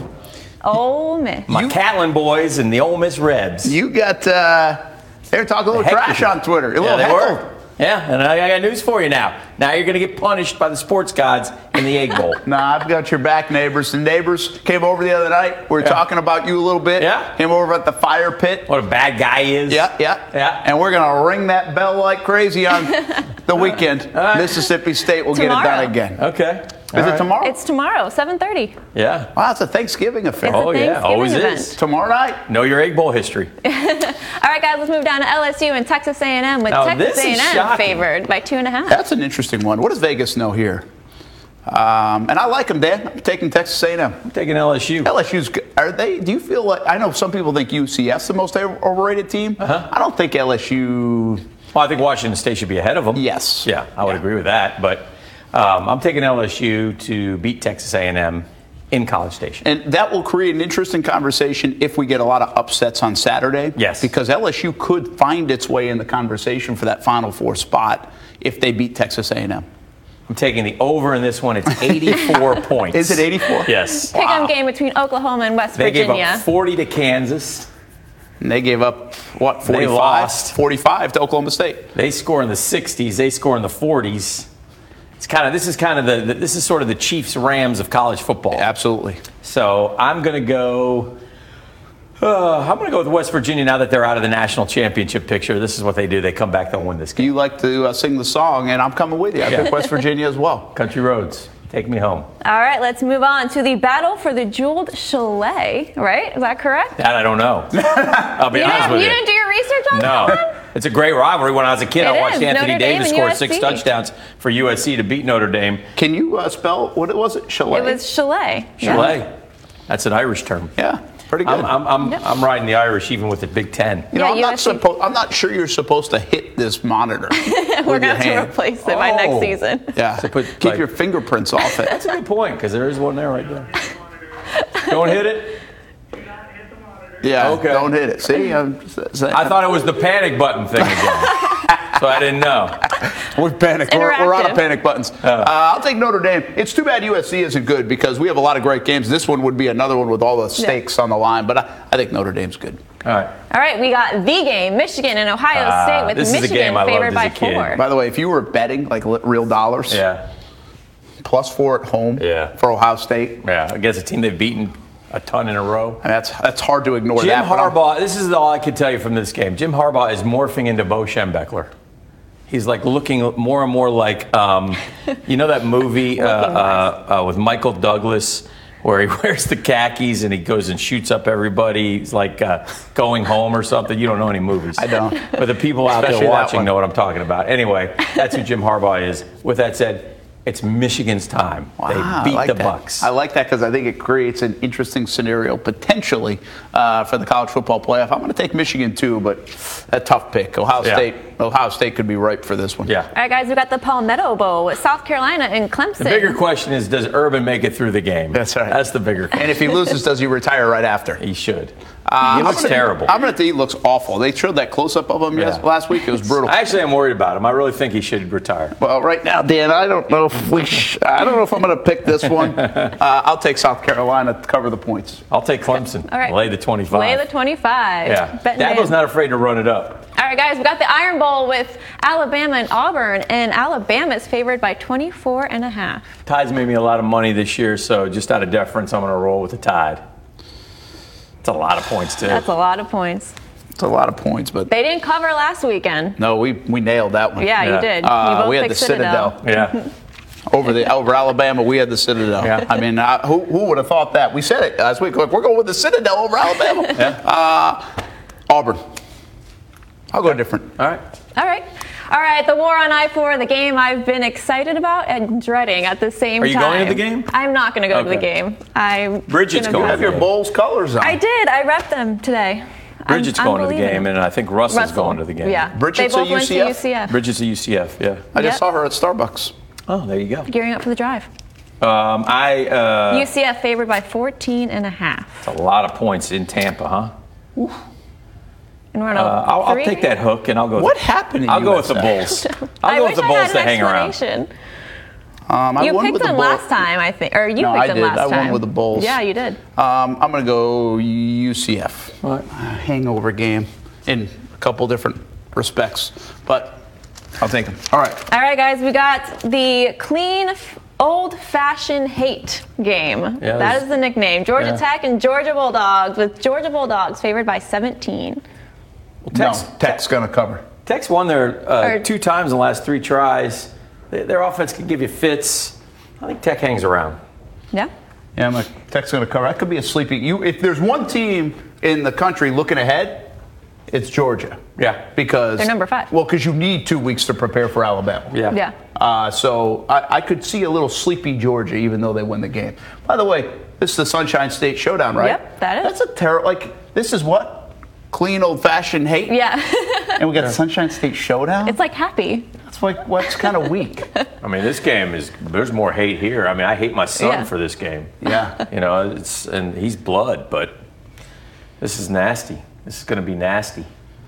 Ole Miss. my Catlin boys and the Ole Miss Rebs. You got. Uh, they were talking a little Heck trash yeah. on Twitter. A yeah, little they heckle. were. Yeah, and I, I got news for you now. Now you're going to get punished by the sports gods in the Egg Bowl. Nah, I've got your back, neighbors. The neighbors came over the other night. We were talking about you a little bit. Yeah. Came over at the fire pit. what a bad guy he is. Yeah, yeah, Yeah. And we're gonna ring that bell like crazy on the weekend. right. Mississippi State will get Tomorrow. it done again. Okay. Is it tomorrow? It's tomorrow, 7.30. Yeah. wow, it's a Thanksgiving affair. It's a Oh, yeah, Thanksgiving always event. is. tomorrow night. Know your Egg Bowl history. All right, guys, let's move down to LSU and Texas A&M with Now, Texas this is A&M shocking. favored by two and a half. That's an interesting one. What does Vegas know here? Um, and I like them, Dan. I'm taking Texas A&M. Taking LSU. LSU's good. are they? Do you feel like I know some people think UCF's the most overrated team? Uh-huh. I don't think LSU. Well, I think Washington State should be ahead of them. Yes. Yeah, I would Yeah. agree with that. But um, I'm taking LSU to beat Texas A&M in College Station. And that will create an interesting conversation if we get a lot of upsets on Saturday. Yes. Because LSU could find its way in the conversation for that Final Four spot if they beat Texas A&M. I'm taking the over in this one. It's 84 points. Is it 84? Yes. Pick 'em game between Oklahoma and West They gave Virginia. up 40 to Kansas. And they gave up what 45? lost. 45 to Oklahoma State. They score in the 60s. They score in the 40s. It's kind of this is kind of the, the this is sort of the Chiefs Rams of college football. Absolutely. So I'm going to go. Uh, I'm going to go with West Virginia now that they're out of the national championship picture. This is what they do. They come back, they'll win this game. You like to uh, sing the song, and I'm coming with you. I Yeah. picked West Virginia as well. Country roads, take me home. All right, let's move on to the battle for the jeweled chalet, right? Is that correct? That I don't know. I'll be you honest didn't, with you you. didn't do your research on that no, one? it's a great rivalry. When I was a kid, It I watched is. Anthony Notre Dame Davis and score six USC. touchdowns for USC to beat Notre Dame. Can you uh, spell what it was? It chalet. It was chalet. yeah. Chalet, that's an Irish term. Yeah, pretty good. I'm, I'm, I'm, Yep. I'm riding the Irish even with the Big Ten. you know, Yeah, I'm not USC. supposed. I'm not sure you're supposed to hit this monitor. We're with your going to hand. have to replace it by next Oh. season. Yeah. So put, Keep like- your fingerprints off it. That's a good point because there is one there right there. Don't hit it. Yeah. Okay. Don't hit it. See, I'm just saying. I thought it was the panic button thing again. so I didn't know. we panic. We're, we're out Interactive. of panic buttons. Oh. Uh, I'll take Notre Dame. It's too bad USC isn't good because we have a lot of great games. This one would be another one with all the stakes on the line. But I, I think Notre Dame's good. All right. All right, we got the game, Michigan and Ohio Ah, State with this is a Michigan game I loved favored as by a kid. four. By the way, if you were betting like li- real dollars, Yeah. plus four at home Yeah. for Ohio State. Yeah. Against a team they've beaten a ton in a row. And that's that's hard to ignore. Jim that, but I'm- Harbaugh, this is all I can tell you from this game. Jim Harbaugh is morphing into Bo Schembechler. He's like looking more and more like, um, you know that movie uh, Looking uh, uh, with Michael Douglas where he wears the khakis and he goes and shoots up everybody. He's like uh, going home or something. You don't know any movies. I don't. But the people out Especially there that watching one. know what I'm talking about. Anyway, that's who Jim Harbaugh is. With that said, it's Michigan's time. Wow, they I beat like the that. Bucks. I like that because I think it creates an interesting scenario potentially uh, for the college football playoff. I'm going to take Michigan too, but a tough pick. Ohio Yeah. State. Ohio State could be ripe for this one. yeah. All right, guys, we got the Palmetto Bowl with South Carolina and Clemson. The bigger question is, does Urban make it through the game? That's right. That's the bigger question. And if he loses, does he retire right after? He should. Uh, he I'm looks gonna- terrible. I'm going to think he looks awful. They showed that close up of him yes, Yeah. last week. It was brutal. Actually, I'm worried about him. I really think he should retire. Well, right now, Dan, I don't know if we. Sh- I don't know if I'm going to pick this one. Uh, I'll take South Carolina to cover the points. I'll take Clemson. All right. Lay the 25. Lay the 25. yeah. Betting man. Dabo's not afraid to run it up. All right, guys, we got the Iron Bowl with Alabama and Auburn, and Alabama is favored by 24 and a half. Tide's made me a lot of money this year, so just out of deference, I'm going to roll with the Tide. It's a lot of points, too. That's a lot of points. It's a lot of points, but They didn't cover last weekend. no, we we nailed that one. Yeah, Yeah. you did. you Uh, both we had picked the Citadel, yeah. over the over Alabama. We had the Citadel. Yeah. I mean, I, who, who would have thought that? We said it last week. Look, we're going with the Citadel over Alabama. uh, Auburn. I'll go different. All right. All right. All right, the war on I 4, the game I've been excited about and dreading at the same time. Are you going to the game? I'm not going to go to the Okay. game. I'm Bridget's gonna be- going. Have your Bulls colors on. I did. I repped them today. I'm- Bridget's I'm going to the believing. game, and I think Russell's Russell. going to the game. Yeah. Bridget's they a both went to UCF? UCF. Bridget's a UCF, yeah. I just Yep. saw her at Starbucks. Oh, there you go. Gearing up for the drive. Um, I, uh, UCF favored by 14 and a half. a lot of points in Tampa, huh? And we're on a Uh, I'll, I'll three? take that hook and I'll go. with- What happened to I'll go with the USA? Bulls. I I'll go wish with the I Bulls had to an hang around. explanation. Um, I You won picked with the them Bull- last time, I think. Or you No, picked I them did. last I time. won with the Bulls. Yeah, you did. Um, I'm going to go UCF. All right. Uh, hangover game in a couple different respects, but I'll take them. All right. All right, guys, we got the clean, f- old fashioned hate game. Yeah, that there's- is the nickname. Georgia yeah. Tech and Georgia Bulldogs, with Georgia Bulldogs favored by 17. Tex- no, Tech's going to cover. Tech's won their Or- uh, two times in the last three tries. Th- Their offense can give you fits. I think Tech hangs around. Yeah? Yeah, I'm like, Tech's going to cover. That could be a sleepy. You, if there's one team in the country looking ahead, it's Georgia. Yeah. because They're number five. Well, because you need two weeks to prepare for Alabama. Yeah. Yeah. Uh, so I, I could see a little sleepy Georgia, even though they win the game. By the way, this is the Sunshine State Showdown, right? Yep, that is. That's a terrible. Like this is what clean old-fashioned hate. Yeah. And we got the Sunshine State Showdown. it's like happy. That's like what's kind of weak. I mean, this game is. There's more hate here. I mean, I hate my son Yeah. for this game. yeah. You know, it's and he's blood, but this is nasty. This is going to be nasty.